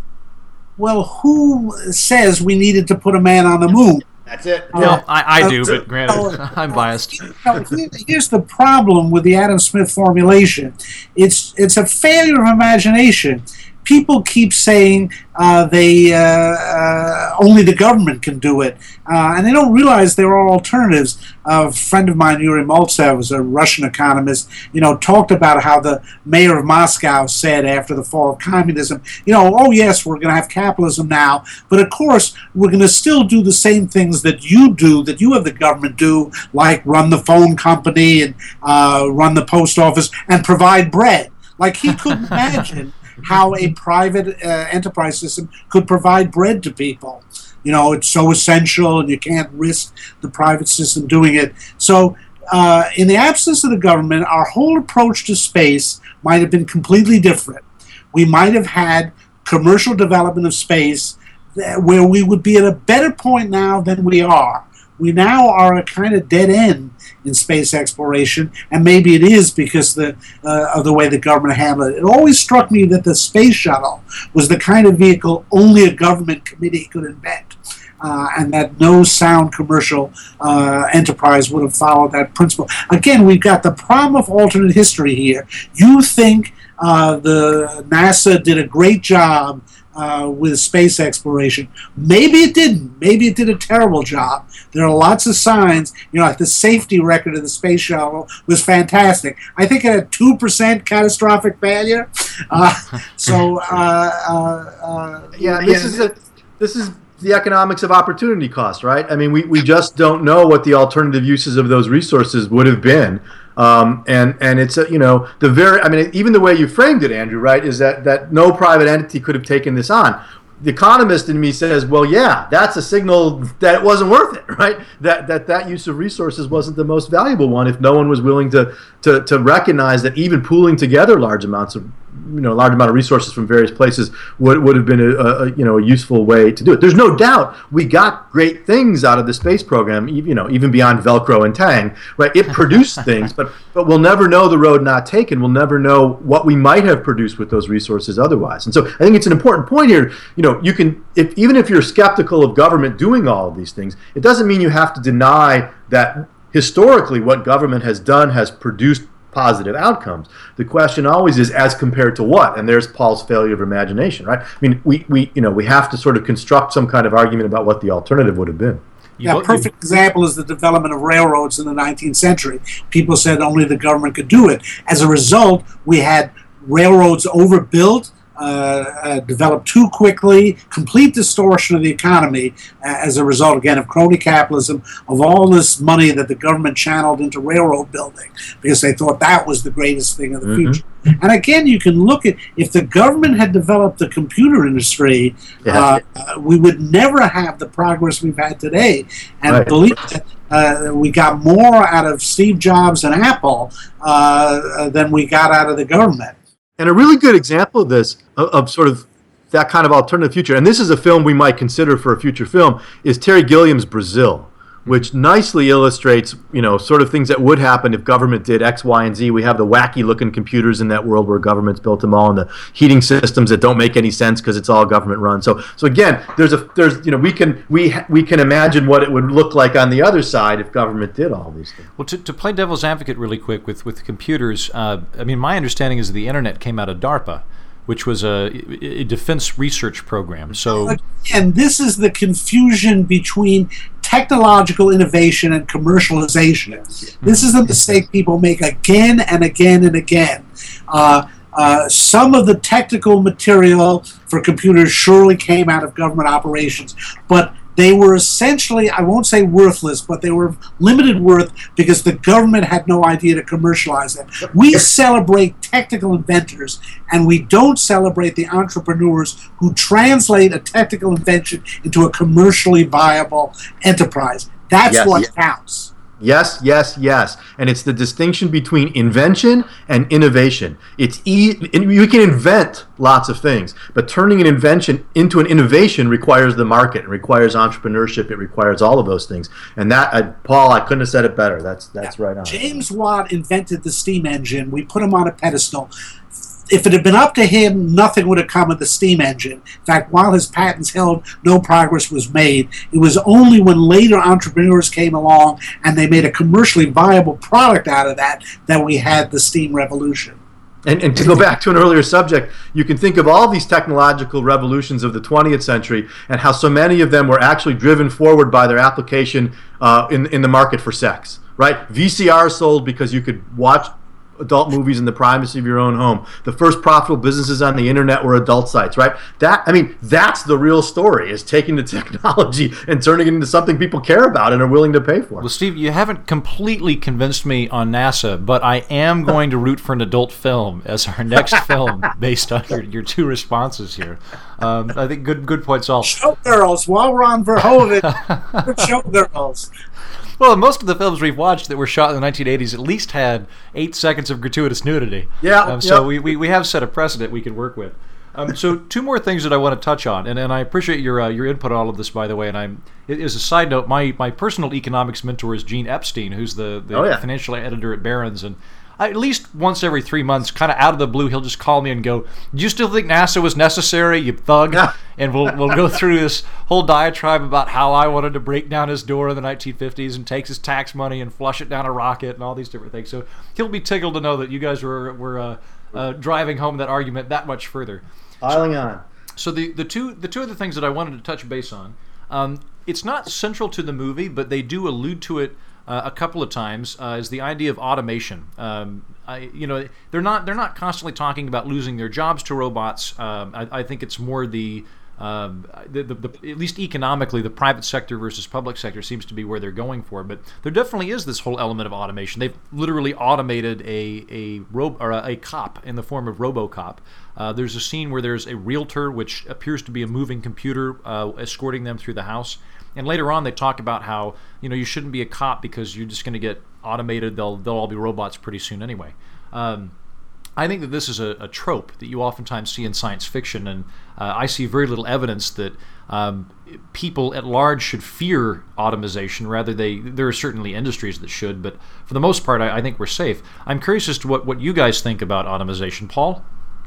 well, who says we needed to put a man on the moon? That's it. Uh, no, I, I do, but granted, I'm biased. here's the problem with the Adam Smith formulation: it's it's a failure of imagination people keep saying uh, they uh, uh, only the government can do it, uh, and they don't realize there are alternatives. A friend of mine, Yuri Maltsev, was a Russian economist. You know, talked about how the mayor of Moscow said after the fall of communism, you know, oh yes, we're going to have capitalism now, but of course we're going to still do the same things that you do, that you have the government do, like run the phone company and uh, run the post office and provide bread. Like he couldn't imagine how a private uh, enterprise system could provide bread to people. You know, it's so essential, and you can't risk the private system doing it. So, uh, in the absence of the government, our whole approach to space might have been completely different. We might have had commercial development of space where we would be at a better point now than we are. We now are a kind of dead end in space exploration, and maybe it is because the, uh, of the way the government handled it. It always struck me that the space shuttle was the kind of vehicle only a government committee could invent. Uh, and that no sound commercial uh, enterprise would have followed that principle. Again, we've got the problem of alternate history here. You think uh, the NASA did a great job uh, with space exploration. Maybe it didn't. Maybe it did a terrible job. There are lots of signs. You know, like the safety record of the space shuttle was fantastic. I think it had two percent catastrophic failure. Uh, so, uh, uh, uh yeah, this is a, this is the economics of opportunity cost, right? I mean, we, we just don't know what the alternative uses of those resources would have been. Um, and and it's a, you know the very I mean even the way you framed it, Andrew, right, is that that no private entity could have taken this on. The economist in me says, well, yeah, that's a signal that it wasn't worth it, right? That that that use of resources wasn't the most valuable one if no one was willing to to, to recognize that even pooling together large amounts of you know a large amount of resources from various places would, would have been a, a, you know a useful way to do it. There's no doubt we got great things out of the space program, you know even beyond Velcro and Tang. Right, it produced things, but but we'll never know the road not taken. We'll never know what we might have produced with those resources otherwise. And so I think it's an important point here. You know, you can if even if you're skeptical of government doing all of these things, it doesn't mean you have to deny that historically what government has done has produced positive outcomes. The question always is as compared to what? And there's Paul's failure of imagination, right? I mean, we, we you know we have to sort of construct some kind of argument about what the alternative would have been. Yeah, a perfect example is the development of railroads in the 19th century. People said only the government could do it. As a result, we had railroads overbuilt uh, uh, developed too quickly, complete distortion of the economy uh, as a result, again, of crony capitalism, of all this money that the government channeled into railroad building because they thought that was the greatest thing of the mm-hmm. future. And again, you can look at if the government had developed the computer industry, yeah. uh, we would never have the progress we've had today. And right. believe that uh, we got more out of Steve Jobs and Apple uh, than we got out of the government. And a really good example of this, of, of, sort of that kind of alternative future, and this is a film we might consider for a future film, is Terry Gilliam's Brazil which nicely illustrates, you know, sort of things that would happen if government did X, Y, and Z. We have the wacky looking computers in that world where government's built them all, and the heating systems that don't make any sense because it's all government run. So, so again, there's a there's you know we can we we can imagine what it would look like on the other side if government did all these things. Well, to, to play devil's advocate really quick with with computers, uh, I mean, my understanding is the internet came out of DARPA which was a, a, defense research program. So, and this is the confusion between technological innovation and commercialization. This is a mistake people make again and again and again. Uh, uh, some of the technical material for computers surely came out of government operations, but they were essentially, I won't say worthless, but they were limited worth because the government had no idea to commercialize them. We celebrate technical inventors and we don't celebrate the entrepreneurs who translate a technical invention into a commercially viable enterprise. That's yes, what counts. Yes, yes, yes. And it's the distinction between invention and innovation. It's e- you can invent lots of things, but turning an invention into an innovation requires the market, it requires entrepreneurship, it requires all of those things. And that, I, Paul, I couldn't have said it better. That's that's yeah. right on. James Watt invented the steam engine. We put him on a pedestal if it had been up to him, nothing would have come of the steam engine. In fact, while his patents held, no progress was made. It was only when later entrepreneurs came along and they made a commercially viable product out of that that we had the steam revolution. And, and to go back to an earlier subject, you can think of all these technological revolutions of the 20th century and how so many of them were actually driven forward by their application uh, in, in the market for sex right? VCR sold because you could watch adult movies in the privacy of your own home. The first profitable businesses on the internet were adult sites, right? That I mean, that's the real story: is taking the technology and turning it into something people care about and are willing to pay for. Well, Steve, you haven't completely convinced me on NASA, but I am going to root for an adult film as our next film based on your, your two responses here. Um, I think good good points all. Showgirls, while we're on Verhoeven, showgirls. Well, most of the films we've watched that were shot in the 1980s at least had eight seconds of gratuitous nudity. Yeah. Um, so we, we, we have set a precedent we can work with. Um, so two more things that I want to touch on, and, and I appreciate your uh, your input on all of this, by the way. And I'm as a side note, my, my personal economics mentor is Gene Epstein, who's the, the oh, yeah. financial editor at Barron's, and at least once every three months, kind of out of the blue, he'll just call me and go, "Do you still think NASA was necessary, you thug?" And we'll we'll go through this whole diatribe about how I wanted to break down his door in the 1950s and take his tax money and flush it down a rocket and all these different things. So he'll be tickled to know that you guys were were uh, uh, driving home that argument that much further. Piling on. So the the two the two other things that I wanted to touch base on. Um, it's not central to the movie, but they do allude to it uh, a couple of times uh, is the idea of automation. Um, I, you know, they're not they're not constantly talking about losing their jobs to robots. Um, I, I, think it's more the, um, the, the, the, at least economically, the private sector versus public sector seems to be where they're going for. But there definitely is this whole element of automation. They've literally automated a a, ro- or a, a cop in the form of RoboCop. Uh, there's a scene where there's a realtor, which appears to be a moving computer, uh, escorting them through the house. And later on, they talk about how you know you shouldn't be a cop because you're just going to get automated. They'll they'll all be robots pretty soon anyway. Um, I think that this is a, a, trope that you oftentimes see in science fiction, and uh, I see very little evidence that um, people at large should fear automation. Rather, they there are certainly industries that should, but for the most part, I, I think we're safe. I'm curious as to what, what you guys think about automation, Paul.